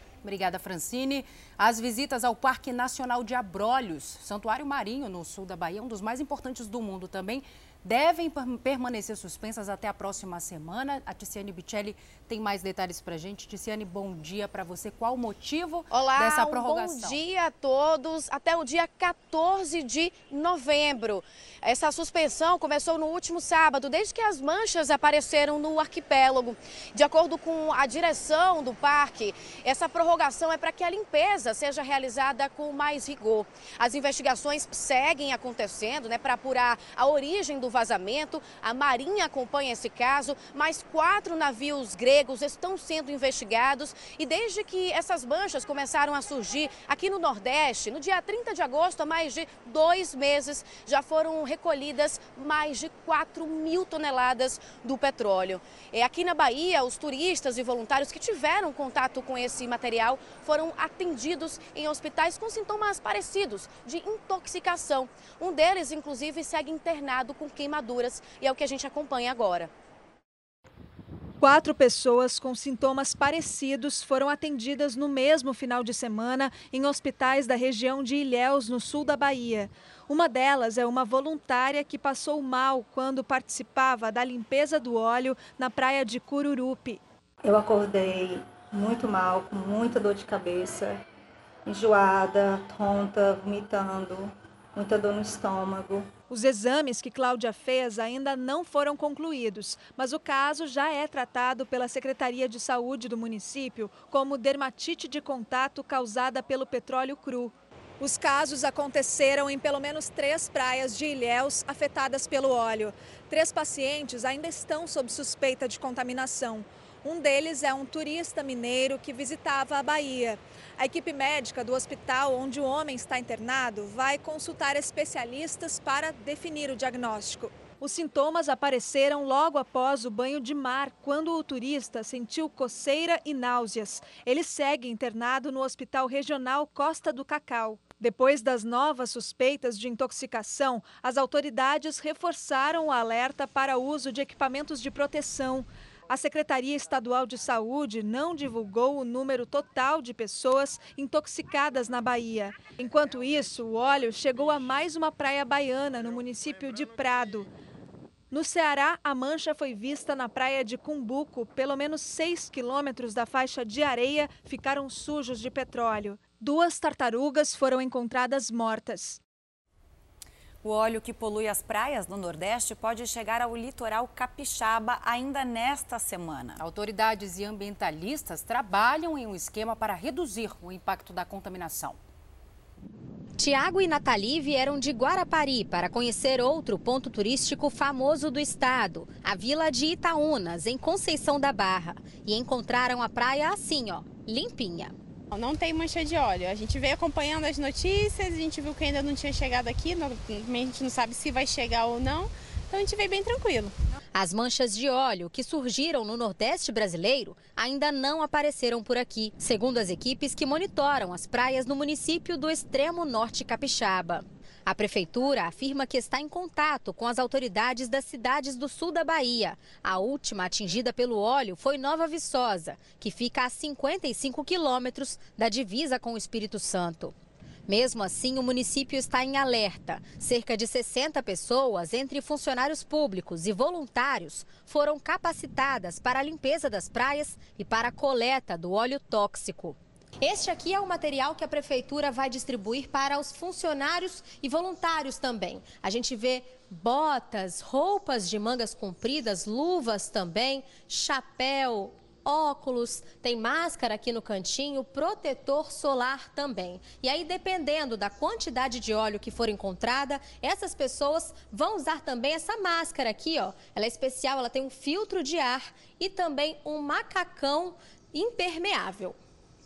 Obrigada, Francine. As visitas ao Parque Nacional de Abrolhos, santuário marinho no sul da Bahia, um dos mais importantes do mundo também, devem permanecer suspensas até a próxima semana. A Ticiane Bicelli tem mais detalhes para a gente. Ticiane, bom dia para você. Qual o motivo Olá, dessa prorrogação? Um bom dia a todos. Até o dia 14 de novembro. Essa suspensão começou no último sábado, desde que as manchas apareceram no arquipélago. De acordo com a direção do parque, essa prorrogação é para que a limpeza seja realizada com mais rigor. As investigações seguem acontecendo né, para apurar a origem do vazamento. A Marinha acompanha esse caso, mas quatro navios gregos estão sendo investigados. E desde que essas manchas começaram a surgir aqui no Nordeste, no dia 30 de agosto, há mais de dois meses, já foram recolhidas mais de 4 mil toneladas do petróleo. E aqui na Bahia, os turistas e voluntários que tiveram contato com esse material foram atendidos em hospitais com sintomas parecidos de intoxicação. Um deles, inclusive, segue internado com queimaduras e é o que a gente acompanha agora. Quatro pessoas com sintomas parecidos foram atendidas no mesmo final de semana em hospitais da região de Ilhéus, no sul da Bahia. Uma delas é uma voluntária que passou mal quando participava da limpeza do óleo na praia de Cururupi. Eu acordei muito mal, com muita dor de cabeça, enjoada, tonta, vomitando, muita dor no estômago. Os exames que Cláudia fez ainda não foram concluídos, mas o caso já é tratado pela Secretaria de Saúde do município como dermatite de contato causada pelo petróleo cru. Os casos aconteceram em pelo menos três praias de Ilhéus afetadas pelo óleo. Três pacientes ainda estão sob suspeita de contaminação. Um deles é um turista mineiro que visitava a Bahia. A equipe médica do hospital onde o homem está internado vai consultar especialistas para definir o diagnóstico. Os sintomas apareceram logo após o banho de mar, quando o turista sentiu coceira e náuseas. Ele segue internado no Hospital Regional Costa do Cacau. Depois das novas suspeitas de intoxicação, as autoridades reforçaram o alerta para uso de equipamentos de proteção. A Secretaria Estadual de Saúde não divulgou o número total de pessoas intoxicadas na Bahia. Enquanto isso, o óleo chegou a mais uma praia baiana, no município de Prado. No Ceará, a mancha foi vista na praia de Cumbuco. Pelo menos 6 quilômetros da faixa de areia ficaram sujos de petróleo. Duas tartarugas foram encontradas mortas. O óleo que polui as praias no Nordeste pode chegar ao litoral capixaba ainda nesta semana. Autoridades e ambientalistas trabalham em um esquema para reduzir o impacto da contaminação. Tiago e Nathalie vieram de Guarapari para conhecer outro ponto turístico famoso do estado, a Vila de Itaúnas, em Conceição da Barra. E encontraram a praia assim, ó, limpinha. Não tem mancha de óleo. A gente veio acompanhando as notícias, a gente viu que ainda não tinha chegado aqui, a gente não sabe se vai chegar ou não, então a gente veio bem tranquilo. As manchas de óleo que surgiram no Nordeste brasileiro ainda não apareceram por aqui, segundo as equipes que monitoram as praias no município do extremo norte capixaba. A prefeitura afirma que está em contato com as autoridades das cidades do sul da Bahia. A última atingida pelo óleo foi Nova Viçosa, que fica a 55 quilômetros da divisa com o Espírito Santo. Mesmo assim, o município está em alerta. Cerca de 60 pessoas, entre funcionários públicos e voluntários, foram capacitadas para a limpeza das praias e para a coleta do óleo tóxico. Este aqui é o material que a prefeitura vai distribuir para os funcionários e voluntários também. A gente vê botas, roupas de mangas compridas, luvas também, chapéu, óculos, tem máscara aqui no cantinho, protetor solar também. E aí, dependendo da quantidade de óleo que for encontrada, essas pessoas vão usar também essa máscara aqui, ó. Ela é especial, ela tem um filtro de ar e também um macacão impermeável.